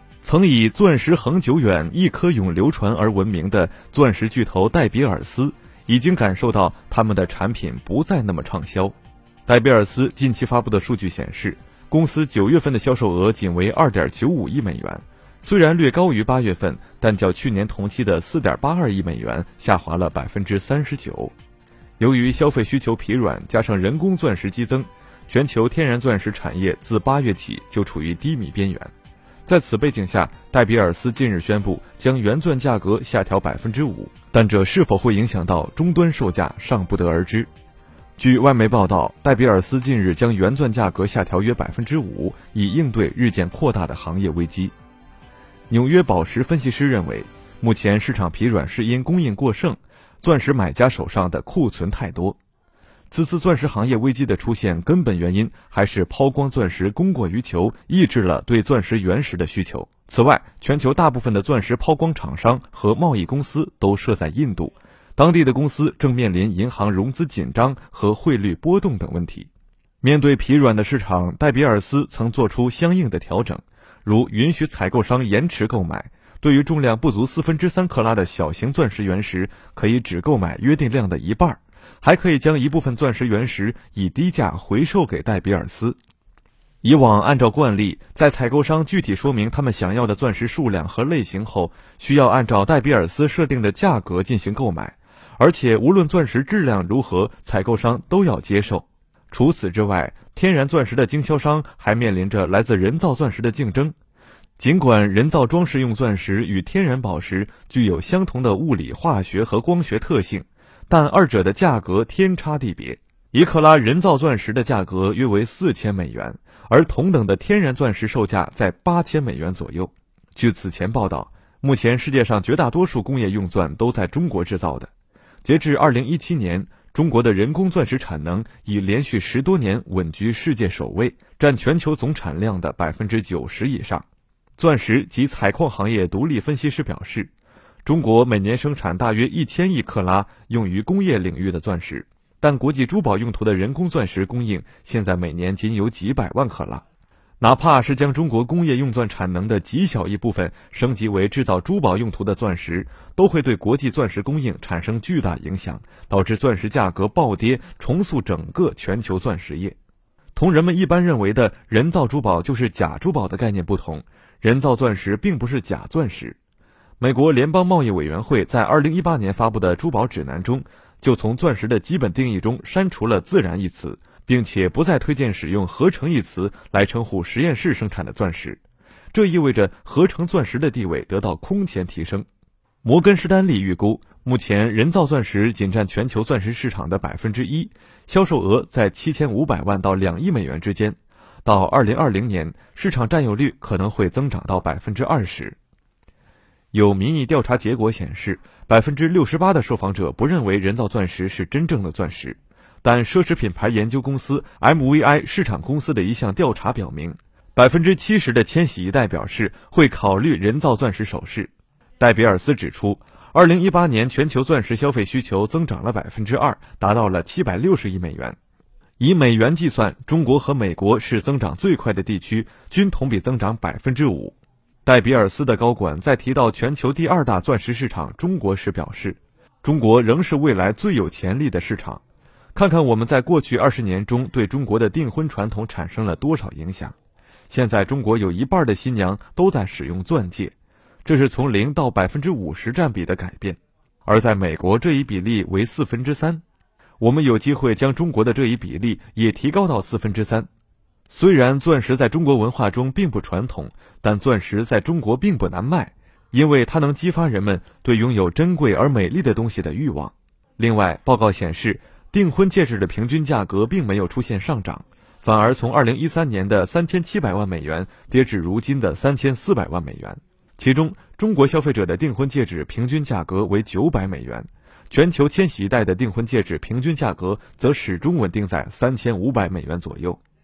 曾以“钻石恒久远，一颗永流传”而闻名的钻石巨头戴比尔斯，已经感受到他们的产品不再那么畅销。戴比尔斯近期发布的数据显示，公司九月份的销售额仅为二点九五亿美元。虽然略高于八月份，但较去年同期的四点八二亿美元下滑了百分之三十九。由于消费需求疲软，加上人工钻石激增，全球天然钻石产业自八月起就处于低迷边缘。在此背景下，戴比尔斯近日宣布将原钻价格下调百分之五，但这是否会影响到终端售价尚不得而知。据外媒报道，戴比尔斯近日将原钻价格下调约百分之五，以应对日渐扩大的行业危机。纽约宝石分析师认为，目前市场疲软是因供应过剩，钻石买家手上的库存太多。此次钻石行业危机的出现，根本原因还是抛光钻石供过于求，抑制了对钻石原石的需求。此外，全球大部分的钻石抛光厂商和贸易公司都设在印度，当地的公司正面临银行融资紧张和汇率波动等问题。面对疲软的市场，戴比尔斯曾做出相应的调整。如允许采购商延迟购买，对于重量不足四分之三克拉的小型钻石原石，可以只购买约定量的一半，还可以将一部分钻石原石以低价回售给戴比尔斯。以往按照惯例，在采购商具体说明他们想要的钻石数量和类型后，需要按照戴比尔斯设定的价格进行购买，而且无论钻石质量如何，采购商都要接受。除此之外，天然钻石的经销商还面临着来自人造钻石的竞争。尽管人造装饰用钻石与天然宝石具有相同的物理、化学和光学特性，但二者的价格天差地别。一克拉人造钻石的价格约为四千美元，而同等的天然钻石售价在八千美元左右。据此前报道，目前世界上绝大多数工业用钻都在中国制造的。截至二零一七年。中国的人工钻石产能已连续十多年稳居世界首位，占全球总产量的百分之九十以上。钻石及采矿行业独立分析师表示，中国每年生产大约一千亿克拉用于工业领域的钻石，但国际珠宝用途的人工钻石供应现在每年仅有几百万克拉。哪怕是将中国工业用钻产能的极小一部分升级为制造珠宝用途的钻石，都会对国际钻石供应产生巨大影响，导致钻石价格暴跌，重塑整个全球钻石业。同人们一般认为的人造珠宝就是假珠宝的概念不同，人造钻石并不是假钻石。美国联邦贸易委员会在二零一八年发布的珠宝指南中，就从钻石的基本定义中删除了“自然”一词。并且不再推荐使用“合成”一词来称呼实验室生产的钻石，这意味着合成钻石的地位得到空前提升。摩根士丹利预估，目前人造钻石仅占全球钻石市场的百分之一，销售额在七千五百万到两亿美元之间。到二零二零年，市场占有率可能会增长到百分之二十。有民意调查结果显示，百分之六十八的受访者不认为人造钻石是真正的钻石。但奢侈品牌研究公司 MVI 市场公司的一项调查表明，百分之七十的千禧一代表示会考虑人造钻石首饰。戴比尔斯指出，二零一八年全球钻石消费需求增长了百分之二，达到了七百六十亿美元。以美元计算，中国和美国是增长最快的地区，均同比增长百分之五。戴比尔斯的高管在提到全球第二大钻石市场中国时表示，中国仍是未来最有潜力的市场。看看我们在过去二十年中对中国的订婚传统产生了多少影响。现在中国有一半的新娘都在使用钻戒，这是从零到百分之五十占比的改变。而在美国，这一比例为四分之三。我们有机会将中国的这一比例也提高到四分之三。虽然钻石在中国文化中并不传统，但钻石在中国并不难卖，因为它能激发人们对拥有珍贵而美丽的东西的欲望。另外，报告显示。订婚戒指的平均价格并没有出现上涨，反而从二零一三年的三千七百万美元跌至如今的三千四百万美元。其中，中国消费者的订婚戒指平均价格为九百美元，全球千禧一代的订婚戒指平均价格则始终稳定在三千五百美元左右。